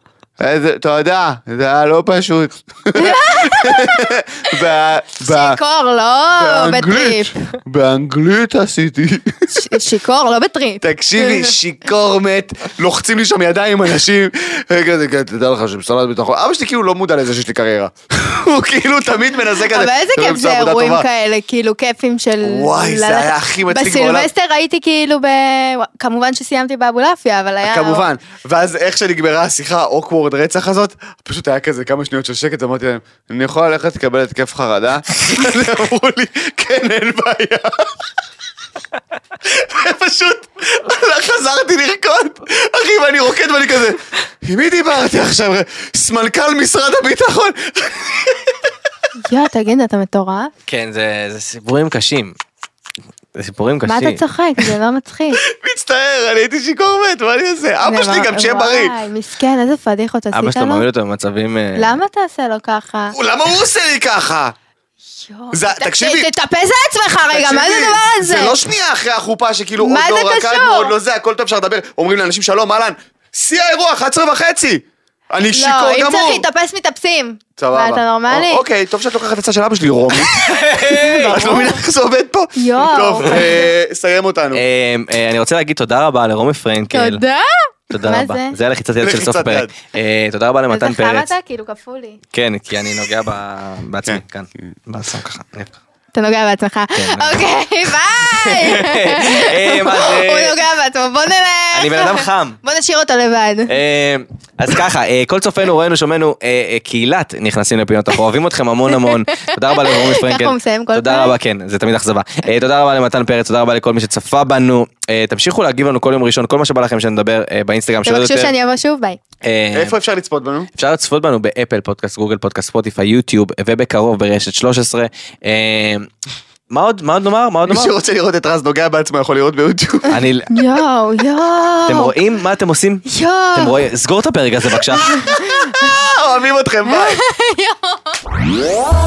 איזה- תודה, זה היה לא פשוט. ב- ב- שיכור, לא אה. באנגלית, בטריפ. באנגלית עשיתי. ש- שיכור, לא בטריפ. תקשיבי, שיכור מת, לוחצים לי שם ידיים אנשים. רגע, זה כזה, תדע לך שבסלט ביטחון, אבא שלי כאילו לא מודע לזה שיש לי קריירה. הוא כאילו תמיד מנסה כזה. אבל איזה "טוב, כיף למצוא זה עבודה אירועים טובה." כאלה, כאילו כיפים של... וואי, זה ללכת- היה הכי מצחיק בעולם. בסילבסטר הייתי כאילו ב... כמובן שסיימתי באבולעפיה, אבל היה... אה, כמובן. ואז איך שנגמרה השיחה, אוקוורד רצח הזאת, פשוט היה כזה כמה שניות של שקט, אמרתי להם, אני יכול ללכת לקבל התקף חרדה? אמרו לי, כן, אין בעיה. ופשוט חזרתי לרקוד, אחי, ואני רוקד ואני כזה, עם מי דיברתי עכשיו? סמנכ"ל משרד הביטחון? יואו, תגיד, אתה מטורף? כן, זה זה סיפורים קשים. זה סיפורים קשים. מה אתה צוחק? זה לא מצחיק. מצטער, אני הייתי שיכור מת, מה אני אעשה? אבא זה שלי ממש- גם שיהיה בריא. וואי, מסכן, איזה פדיחות עשית לו. אבא שלו מעמיד אותו במצבים... אה, למה תעשה לו ככה? למה הוא עושה לי ככה? יואו, זה- ת- תקשיבי. ת- תטפס לעצמך רגע, מה זה תקשיבי, הדבר הזה? זה לא שנייה אחרי החופה שכאילו עוד מה זה לא רקדנו, קשור? עוד לא זה, הכל טוב אפשר לדבר. אומרים לאנשים שלום, אהלן, שיא האירוע, 11 וחצי. אני שיכור לא, אם צריך גמור. להתאפס מתאפסים. סבבה. מה, אתה נורמלי? א- אוקיי, טוב שאת לוקחת עצה של אבא שלי, רומי. את לא מבינה איך זה עובד פה? יואו. טוב, אה, סיים אותנו. אה, אה, אני רוצה להגיד תודה רבה לרומי פרנקל. תודה. כן. תודה מה רבה. זה? זה היה לחיצת יד של סוף לחיצת פרק. יד. אה, תודה רבה למתן איזה חרא פרץ. אתה? כאילו כפו לי. כן, כי אני נוגע ב- בעצמי, כן. כאן. בסוף ככה. אתה נוגע בעצמך. אוקיי, ביי. כן, אה, מה זה? הוא נוגע בעצמו, בוא נלך. אני בן אדם חם. בוא נשאיר אותו לבד. אה, אז ככה, אה, כל צופינו, רואינו, שומענו, אה, אה, קהילת נכנסים לפינות, אנחנו אוהבים אתכם המון המון. תודה רבה לרומי פרנקל. ככה הוא מסיים כל תודה פרק? רבה, כן, זה תמיד אכזבה. אה, תודה רבה למתן פרץ, תודה רבה לכל מי שצפה בנו. אה, תמשיכו להגיב לנו כל יום ראשון, כל מה שבא לכם שנדבר אה, באינסטגרם של עוד תבקשו יותר. שאני אבוא שוב, ביי. אה, איפה אפשר לצפות בנו? אפשר לצפות בנו באפל פודקאסט, גוגל פודקאסט, ספוטיפיי, יוטיוב, ובקרוב ברשת 13. אה, מה עוד, מה עוד נאמר? מה עוד מי נאמר? שרוצה לראות את רז נוגע בעצמו יכול לראות ביוטיוב. אני, יואו, יואו. אתם רואים מה אתם עושים? יואו. אתם רואים? סגור את הפרק הזה בבקשה. אה, אוהבים אתכם, ביי.